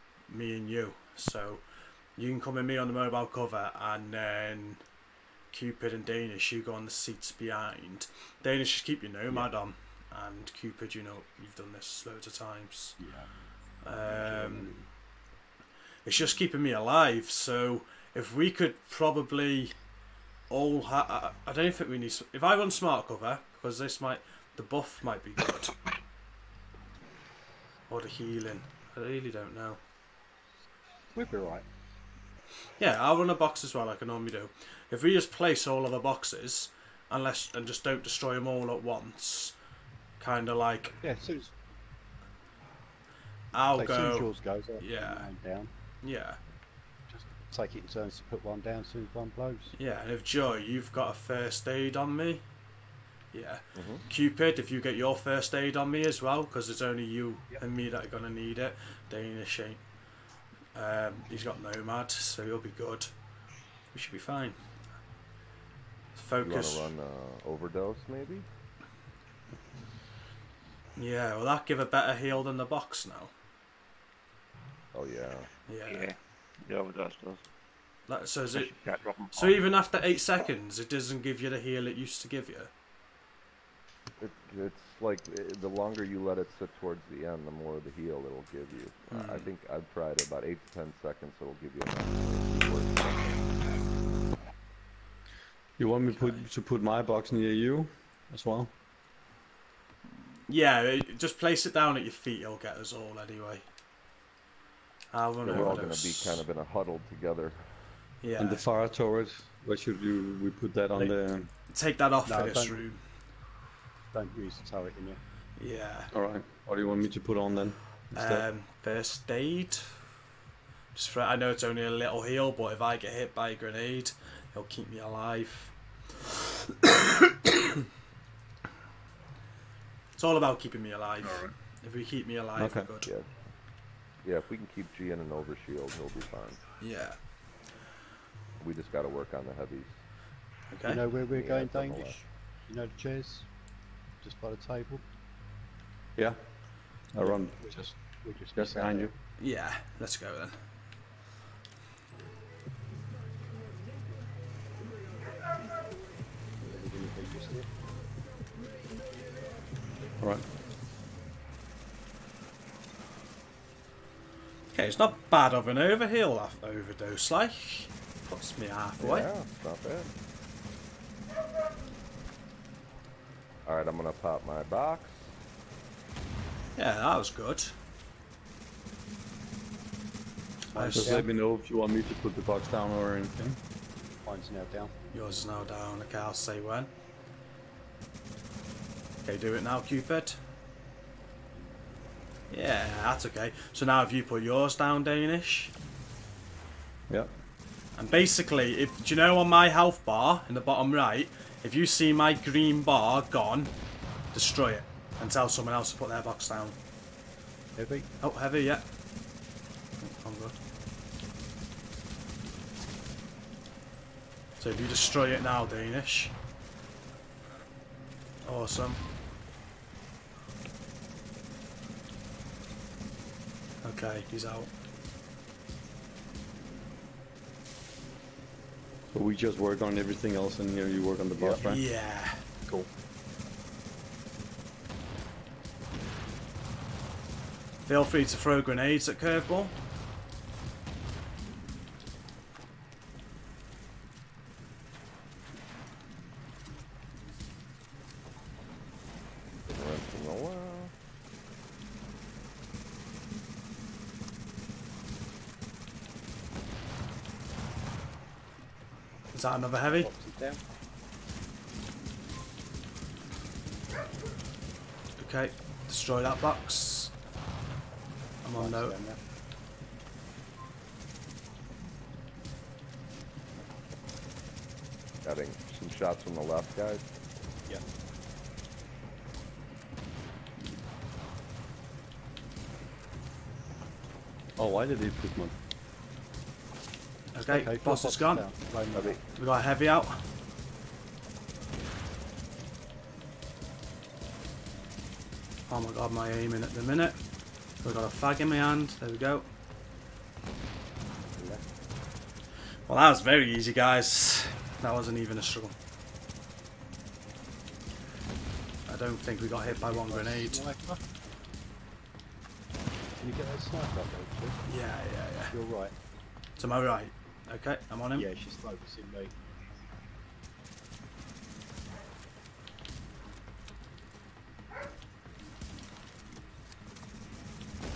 me and you. So you can come with me on the mobile cover, and then Cupid and Danish, you go on the seats behind. Danish, just keep your nomad on, and Cupid, you know, you've done this loads of times. yeah. Um, it's just keeping me alive. So if we could probably all ha- I, I don't think we need. If I run smart cover, because this might the buff might be good, or the healing. I really don't know. We'll be right. Yeah, I'll run a box as well, like I normally do. If we just place all of the boxes, unless and just don't destroy them all at once, kind of like Yeah, as soon as, I'll like, as soon as yours goes, I'll Yeah. down. Yeah, Just take it in turns to put one down as soon as one blows. yeah. And if Joy, you've got a first aid on me. Yeah. Mhm. Cupid, if you get your first aid on me as well, because it's only you and me that are gonna need it. Danish ain't. Um, he's got Nomad, so he'll be good. We should be fine. You want Focus. to run uh, overdose, maybe? Yeah, will that give a better heal than the box now? Oh yeah. Yeah. Yeah, the overdose does. That, so is it? if you can't drop 'em So even after eight seconds, it doesn't give you the heal it used to give you. It, it's like uh, the longer you let it sit towards the end, the more the heal it'll give you. Uh, I Hmm. think I've tried about eight to ten seconds. It'll give you enough to see where it's coming. You want me to put, to put my box near you as well? Yeah, just place it down at your feet. It'll get us all anyway. I'll Yeah, we're all going to be kind of in a huddle together. Yeah. And the fire turret, where should you we put that on Like- the? Take that off No, for this don't- room. Don't use the turret in here. Yeah. All right. What do you want me to put on then? instead? Um, first aid. Just for, I know it's only a little heal, but if I get hit by a grenade, it'll keep me alive. it's all about keeping me alive. Alright. If we keep me alive, Okay. we're good. Yeah. Yeah, if we can keep G in an overshield, he'll be fine. Yeah. We just got to work on the heavies. Okay. You know where we're Yeah, going, it's on Danish? You know the chairs? Just by the table? Yeah. I run just We'll just just behind you. Yeah. Let's go then. We're going to be just here. All right. Okay, it's not bad of an overheal af- overdose, like. Puts me halfway. Yeah, not bad. Alright, I'm gonna pop my box. Yeah, that was good. Nice. Just let me know if you want me to put the box down or anything. Mine's now down. Yours is now down. Okay, I'll say when. Okay, do it now, Cupid. Yeah, that's okay. So now if you put yours down, Danish, Yep. and basically, if do you know on my health bar in the bottom right, if you see my green bar gone, destroy it and tell someone else to put their box down. Heavy? Oh, heavy, yeah. Oh, I'm good. So if you destroy it now, Danish. Awesome. Okay, he's out. So we just work on everything else, and you, know, you work on the boss, right? Yeah. Cool. Feel free to throw grenades at curveball. Been rinsing a while. Is that another heavy? Box it down. Okay, destroy that box. I'm on Mine's note. down now. Getting some shots from the left, guys. Yeah. Oh, why did he put one? Okay, four boss is gone. We got a heavy out. Oh my god, my aiming at the minute. We got a fag in my hand. There we go. Well, that was very easy, guys. That wasn't even a struggle. I don't think we got hit by one grenade. Sniper. Can you get that sniper up there, Chief? Yeah, yeah, yeah. You're right. To my right. Okay, I'm on him. Yeah, she's focusing me.